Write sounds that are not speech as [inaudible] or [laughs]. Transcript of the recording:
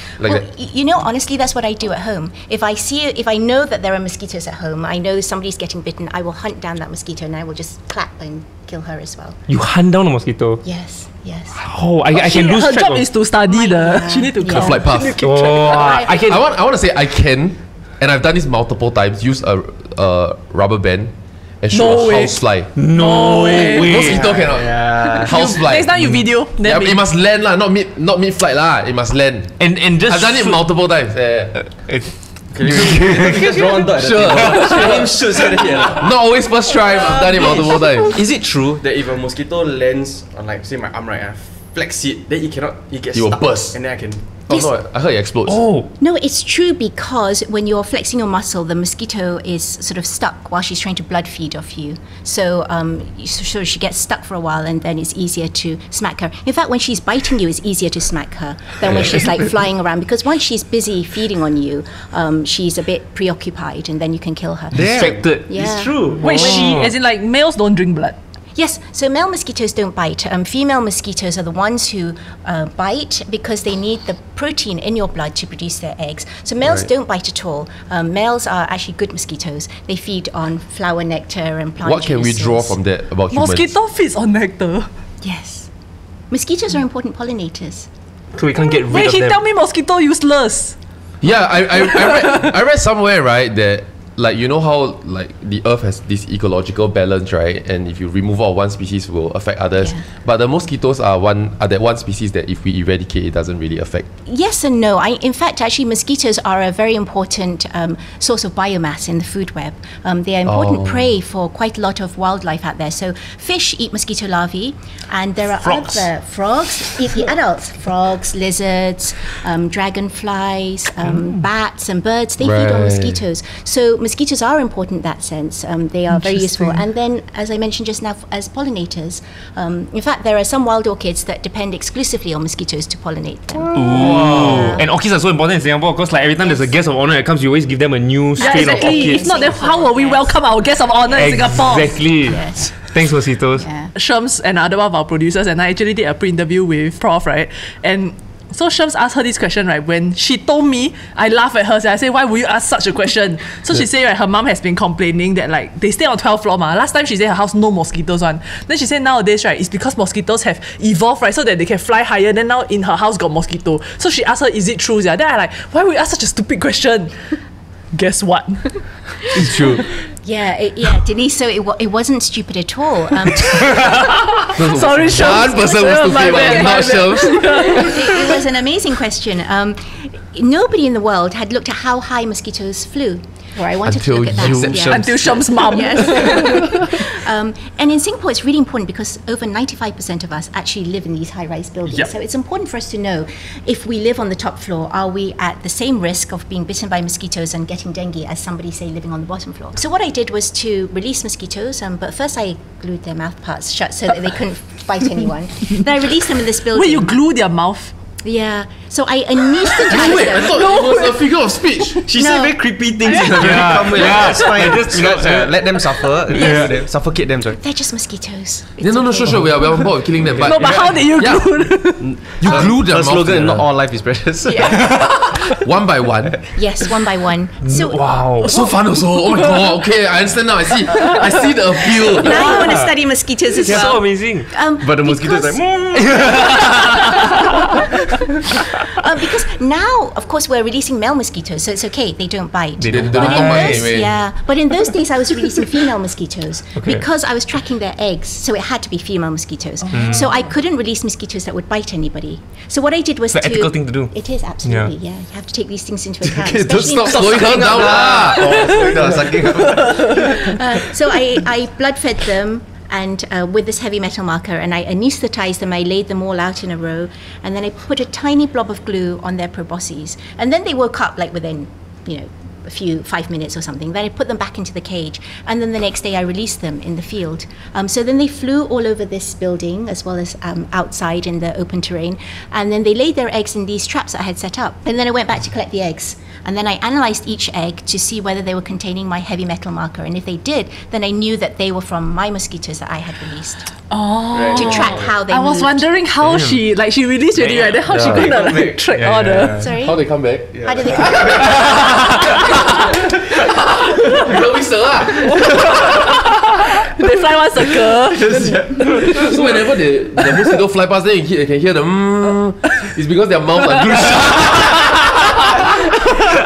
Like well, that. you know, honestly, that's what I do at home. If I see, if I know that there are mosquitoes at home, I know somebody's getting bitten, I will hunt down that mosquito and I will just clap and kill her as well. You hunt down a mosquito. Yes, yes. Oh, I, I She, can lose her track job of- is to study the. [laughs] She need to Yeah. The count. flight path. Oh, I can. I want I want to say I can, and I've done this multiple times. Use a, a rubber band and shoot No a way. housefly. no way. Mosquito cannot. Yeah. Housefly. Next time you mm. video, then Yeah, it must land lah, not mid not mid flight lah. It must land. And and just I've done it multiple times. Yeah, uh, yeah. It- [laughs] Can you, can you just draw one dot the Sure. table? [laughs] Let him here. Not always first try. I've done it multiple times. Is it true that if a mosquito lands on like say my arm right and I flex it, then it cannot it gets It will stuck burst. and then I can Oh no, I heard it explodes. oh, No, it's true because when you're flexing your muscle, the mosquito is sort of stuck while she's trying to blood feed off you. So, um, so so she gets stuck for a while, and then it's easier to smack her. In fact, when she's biting you, it's easier to smack her than when she's like [laughs] flying around because once she's busy feeding on you, um, she's a bit preoccupied, and then you can kill her. distracted. Yeah. It's true. Wait, she, as in like males don't drink blood. Yes, so male mosquitoes don't bite. Um, female mosquitoes are the ones who uh, bite because they need the protein in your blood to produce their eggs. So males Right. don't bite at all. Um, males are actually good mosquitoes. They feed on flower nectar and plant What can we draw from that about humans? Mosquito feeds on nectar. Yes. Mosquitoes are important pollinators. So we can't get rid Wait, of Wait, he tell me mosquito useless. Yeah, I, I, I, read, I read somewhere, right, that like you know how like the earth has this ecological balance, right? And if you remove out one species will affect others. Yeah. But the mosquitoes are one are that one species that if we eradicate it doesn't really affect. Yes and no. I, in fact, actually, mosquitoes are a very important um, source of biomass in the food web. Um, they are important Oh. prey for quite a lot of wildlife out there. So, fish eat mosquito larvae, and there are Frogs. other frogs eat the adults. Frogs, lizards, um, dragonflies, um, bats, and birds. They feed on mosquitoes. So, mosquitoes are important in that sense. Um, they are very useful. And then, as I mentioned just now, f- as pollinators. Um, in fact, there are some wild orchids that depend exclusively on mosquitoes to pollinate them. Ooh. And orchids are so important in Singapore because like every time there's a guest of honor that comes, you always give them a new Yeah, strain exactly. of orchid. If not, then how will we Yes. welcome our guest of honor in Singapore? Exactly. Yes. Thanks, mosquitoes. Yeah. Shams, another one of our producers, and I actually did a pre-interview with Prof, right? And so Shams asked her this question, right? When she told me, I laughed at her. So I said, "Why would you ask such a question?" So she said, right, her mom has been complaining that like they stay on 12th floor, ma. Last time she said her house no mosquitoes one. Then she said nowadays, right, it's because mosquitoes have evolved, right, so that they can fly higher. Then now in her house got mosquito. So she asked her, "Is it true?" Yeah. Then I like, why would you ask such a stupid question? Guess what? It's true. Yeah, it, yeah, Denise. So it, it wasn't stupid at all. Um, [laughs] [laughs] Sorry, Shams. One person was [laughs] my stupid, but not. Shams. it, it was an amazing question. Um, nobody in the world had looked at how high mosquitoes flew. Or I wanted Until to look at that. you- yeah. Until Shams' mom. [laughs] Yes. [laughs] um, and in Singapore, it's really important because over 95% of us actually live in these high rise buildings. Yep. So it's important for us to know if we live on the top floor, are we at the same risk of being bitten by mosquitoes and getting dengue as somebody, say, living on the bottom floor? So what I did was to release mosquitoes, um, but first I glued their mouth parts shut so that they couldn't [laughs] bite anyone. then I released them in this building. Wait, you glue their mouth? Yeah, So I anesthetized [laughs] Wait, I them. thought it was a figure of speech. [laughs] She No. said very creepy things in a [laughs] very Yeah, calm way. yeah. That's fine. Like, just, you know, uh, let them suffer. Yeah. Them, suffocate them. Sorry. They're just mosquitoes. No, no, no, sure, sure. We are, we are on board with killing them. But, No, but how did you Yeah. glue? You glued them Her mouth slogan: together. "Not all life is precious." one by one. Yes, one by one. So Wow. So fun also. Oh my god. Okay, I understand now. I see. I see the appeal. now you want to study mosquitoes as Yeah, so amazing. Um, But the mosquitoes because- like. Uh, because now, of course, we're releasing male mosquitoes, so it's okay. They don't bite. They don't don't But in bite, those, yeah, but in those days, I was releasing [laughs] female mosquitoes Okay. because I was tracking their eggs, so it had to be female mosquitoes. Mm. So I couldn't release mosquitoes that would bite anybody. So what I did was The to ethical thing to do. It is absolutely, yeah. You have to take these things into [laughs] account. Okay, don't stop slowing down lah. [laughs] Oh, sorry, no, sucking up. So I, I blood fed them and uh, with this heavy metal marker and I anesthetized them. I laid them all out in a row and then I put a tiny blob of glue on their proboscis. And then they woke up like within, you know, a few five minutes or something. Then I put them back into the cage, and then the next day I released them in the field. Um, so then they flew all over this building as well as um, outside in the open terrain, and then they laid their eggs in these traps that I had set up. And then I went back to collect the eggs, and then I analyzed each egg to see whether they were containing my heavy metal marker, and if they did, then I knew that they were from my mosquitoes that I had released. Oh. To track how they I was moved. wondering how she like she released already, right? Then how she Yeah. gonna like track all the Sorry, How they come back? how did they? [laughs] Come? Really, sir, ah. they fly one circle. So whenever they, the mosquito fly past, then you, hear, you can hear the mm, it's because their mouths are glued [laughs] shut.